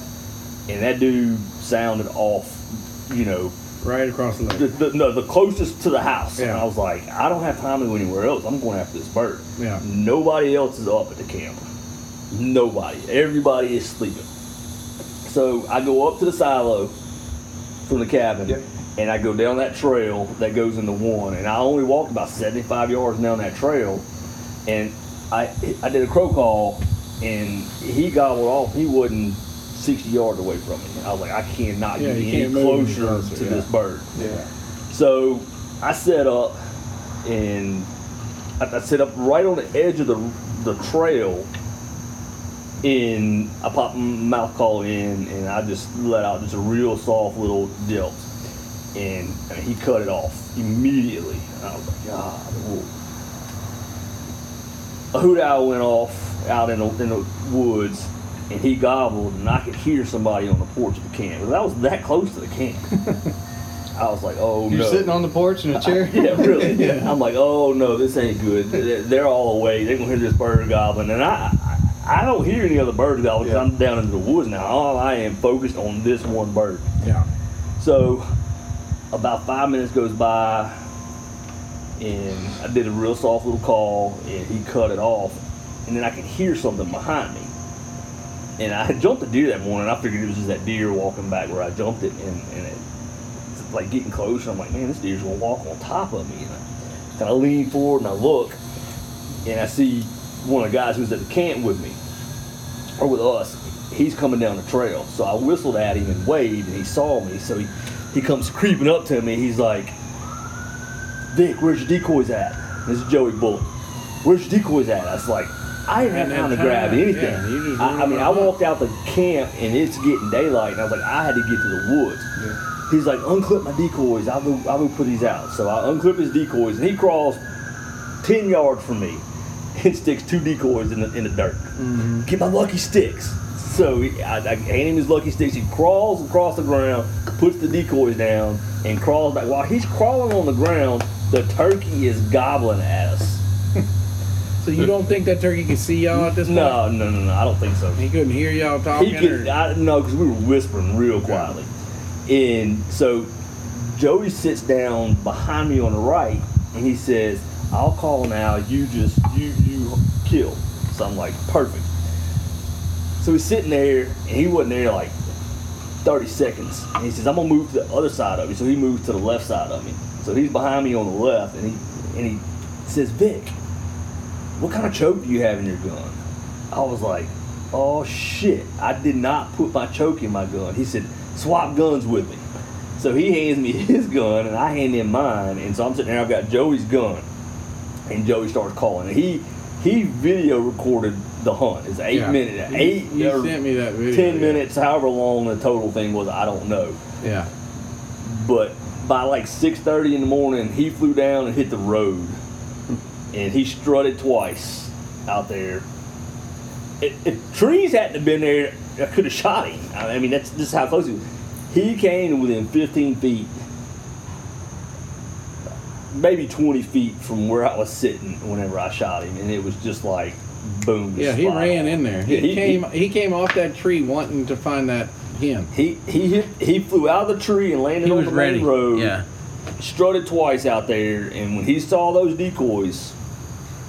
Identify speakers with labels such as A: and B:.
A: and that dude sounded off. You know,
B: Right across the
A: the,
B: lake.
A: the, no, the closest to the house. And
B: Yeah.
A: I was like, I don't have time to go anywhere else. I'm going after this bird.
B: Yeah.
A: Nobody else is up at the camp. Nobody. Everybody is sleeping. So I go up to the silo from the cabin,
C: Yep.
A: and I go down that trail that goes into one, and I only walked about 75 yards down that trail, and I I did a crow call, and he gobbled off. He wasn't 60 yards away from me. I was like, I cannot
B: Yeah,
A: get
B: you
A: any
B: can't move any
A: closer,
B: closer,
A: to
B: yeah.
A: this bird.
C: Yeah.
A: So I set up and I, I set up right on the edge of the the trail. And I popped my mouth call in, and I just let out just a real soft little yelp, and, and he cut it off immediately. And I was like, God, whoa. a hoot owl went off out in the, in the woods, and he gobbled, and I could hear somebody on the porch of the camp. And I was that close to the camp. I was like, oh
C: You're
A: no.
C: sitting on the porch in a chair.
A: yeah, really. I'm like, oh no, this ain't good. They're they're all away. They're gonna hear this bird goblin, and I, I I don't hear any other bird goblin. 'cause
C: Yeah.
A: I'm down in the woods now. All I am focused on this one bird.
B: Yeah.
A: So, about five minutes goes by, and I did a real soft little call, and he cut it off, and then I could hear something behind me. And I had jumped a deer that morning. I figured it was just that deer walking back where I jumped it, and, and it, it's like getting close. And I'm like, man, this deer's gonna walk on top of me. And I kind of lean forward and I look, and I see one of the guys who's at the camp with me or with us, he's coming down the trail. So I whistled at him and waved, and he saw me. So he, he comes creeping up to me. He's like, Vic, where's your decoys at? This is Joey Bullet. Where's your decoys at? I was like, I didn't have
B: Hadn't had
A: time to
B: time,
A: grab
B: yeah,
A: anything.
B: you just
A: I, I mean, I
B: running around.
A: walked out the camp and it's getting daylight, and I was like, I had to get to the woods. He's like, unclip my decoys. I will, I will put these out. So I unclip his decoys, and he crawls 10 yards from me and sticks two decoys in the, in the dirt.
B: Mm-hmm.
A: Get my lucky sticks. So he- I, I hand him his lucky sticks. He crawls across the ground, puts the decoys down, and crawls back. While he's crawling on the ground, the turkey is gobbling at us.
B: So you don't think that turkey could see y'all at this point?
A: No, no, no, no. I don't think so.
B: He couldn't hear y'all talking.
A: He could,
B: or,
A: I, no, because we were whispering real quietly. And so Joey sits down behind me on the right, and he says, "I'll call now. You just you you kill." So I'm like, "Perfect." So he's sitting there, and he wasn't there like 30 seconds. And he says, "I'm gonna move to the other side of you." So he moves to the left side of me. So he's behind me on the left, and he and he says, "Vic, what kind of choke do you have in your gun?" I was like, oh shit, I did not put my choke in my gun. He said, swap guns with me. So he hands me his gun and I hand him mine. And so I'm sitting there, I've got Joey's gun. And Joey starts calling. And he he video recorded the hunt. It's eight
B: Yeah.
A: minute,
B: You-
A: eight
B: You,
A: or
B: sent me that video.
A: ten
B: yeah.
A: minutes, however long the total thing was, I don't know.
B: Yeah.
A: But by like 6:30 in the morning, he flew down and hit the road, and he strutted twice out there. If, if trees hadn't have been there, I could have shot him. I I mean, that's just how close he was. He came within 15 feet, maybe 20 feet from where I was sitting whenever I shot him, and it was just like boom.
B: Yeah, he
A: spot on.
B: ran in there.
A: Yeah,
B: He came. He came off that tree wanting to find that hen.
A: He he hit, he flew out of the tree and landed
D: He
A: on
D: was
A: the
D: ready.
A: main road.
D: Yeah.
A: strutted twice out there, and when he saw those decoys,